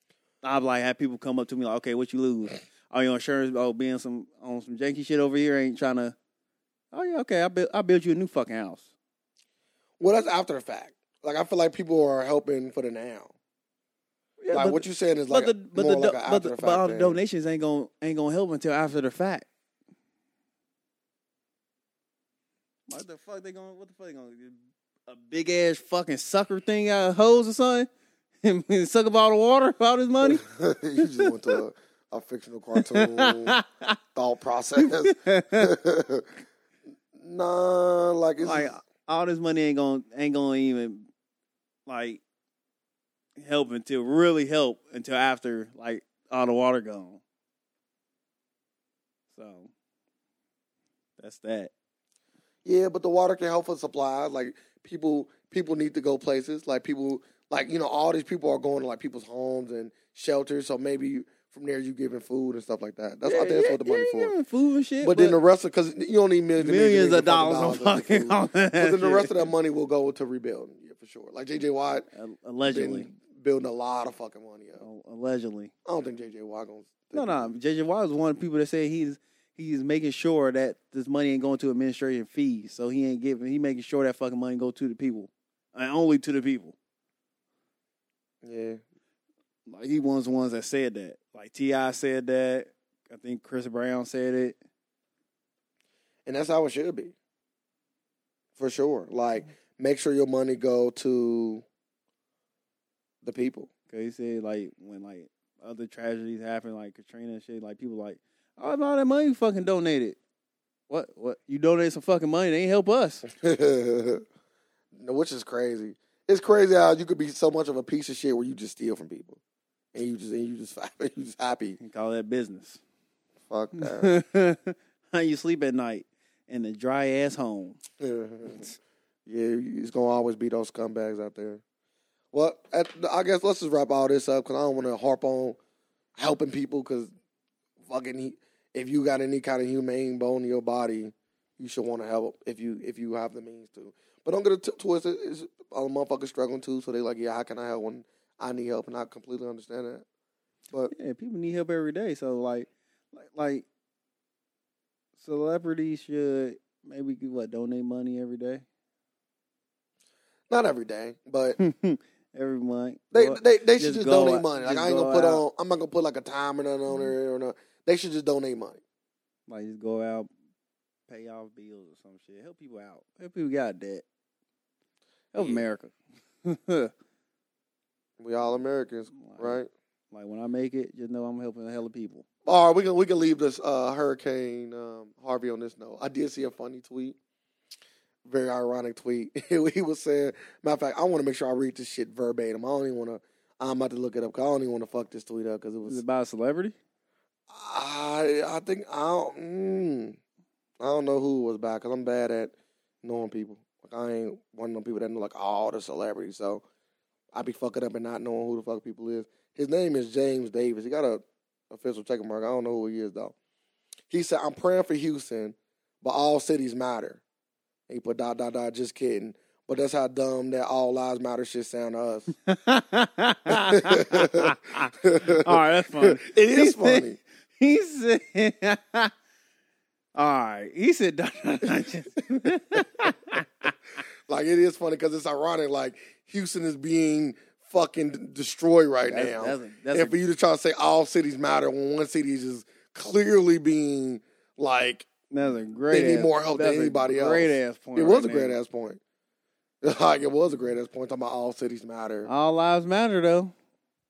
I've like have people come up to me like, okay, what you lose? Oh, your insurance? Oh, being some on some janky shit over here ain't trying to. Oh yeah, okay, I built I built you a new fucking house. well, that's after the fact. Like I feel like people are helping for the now. Yeah, like but- what you saying is but like the more but the, like do- an but, after the, the but um, all fact. the thing. donations ain't gonna ain't gonna help until after the fact. What the fuck they gonna? What the fuck they gonna? do? A big ass fucking sucker thing out of hose or something, and, and suck up all the water, all this money. you just went to a, a fictional cartoon thought process. Nah, like it's Like all this money ain't gonna ain't gonna even like help until really help until after like all the water gone. So that's that. yeah, but the water can help us supply. Like people, people need to go places. Like people, like you know, all these people are going to like people's homes and shelters. So maybe you- from there you giving food and stuff like that. That's I think that's what the money yeah, for. yeah, Food and shit. But, then the rest of because you don't need millions, and millions of fucking dollars on fucking fucking food. on that. But then the shit. rest of that money will go to rebuilding, yeah, for sure. Like JJ Watt A- been allegedly. building a lot of fucking money up. Oh, allegedly. I don't think JJ Watt gonna. No, no. JJ Watt was one of the people that said he's he's making sure that this money ain't going to administration fees, so he ain't giving. He making sure that fucking money go to the people and only to the people. Yeah. Like he was the ones that said that. Like Ti said that. I think Chris Brown said it. and that's how it should be for sure like make sure your money go to the people Cause he said like when like other tragedies happen, like Katrina and shit, like people like, oh, all that money you fucking donated. What? What? You donate some fucking money? They ain't help us. No, which is crazy it's crazy how you could be so much of a piece of shit where you just steal from people and you just and you just you just happy You call that business. fuck that How you sleep at night in the dry ass home? yeah it's gonna always be those scumbags out there well at, i guess let's just wrap all this up because i don't want to harp on helping people because fucking he- if you got any kind of humane bone in your body, you should want to help if you if you have the means to. But don't get it t- twisted. It's all the motherfuckers struggling too, so they like, yeah, how can I help when I need help? And I completely understand that. But Yeah, people need help every day. So like, like, like celebrities should maybe give, what donate money every day, not every day. But every month. they Well, they, they just should just go donate out- money. Like just I ain't gonna go put out. Mm-hmm. on. I'm not gonna put like a timer or nothing on there or no. They should just donate money. like just go out, pay off bills or some shit. Help people out. Help people got debt. Help Yeah. America. like, We all Americans, right? Like when I make it, just know I'm helping a hell of people. All right, we can we can leave this uh, Hurricane um, Harvey on this note. I did see a funny tweet, very ironic tweet. he was saying, matter of fact, I want to make sure I read this shit verbatim. I don't even want to. I'm about to look it up. 'cause I don't even want to fuck this tweet up because it Is it was. about a celebrity? I I think I don't. Mm, I don't know who it was by because I'm bad at knowing people. Like I ain't one of them people that know like all the celebrities. So I be fucking up and not knowing who the fuck people is. His name is James Davis. He got a official check mark. I don't know who he is though. He said, "I'm praying for Houston, but all cities matter." He put dot dot dot. Just kidding. But that's how dumb that all lives matter shit sound to us. All right, that's funny. It is He said- funny. He said, "All right." He said, Like it is funny because it's ironic. Like Houston is being fucking d- destroyed right That's- now, that's a- that's and a- for you to try to say all cities matter when one city is just clearly being like "That's a great." need ass- more help than that's a anybody else. Great ass point. it was right a great there. ass point. like it was a great ass point talking about all cities matter. All lives matter, though.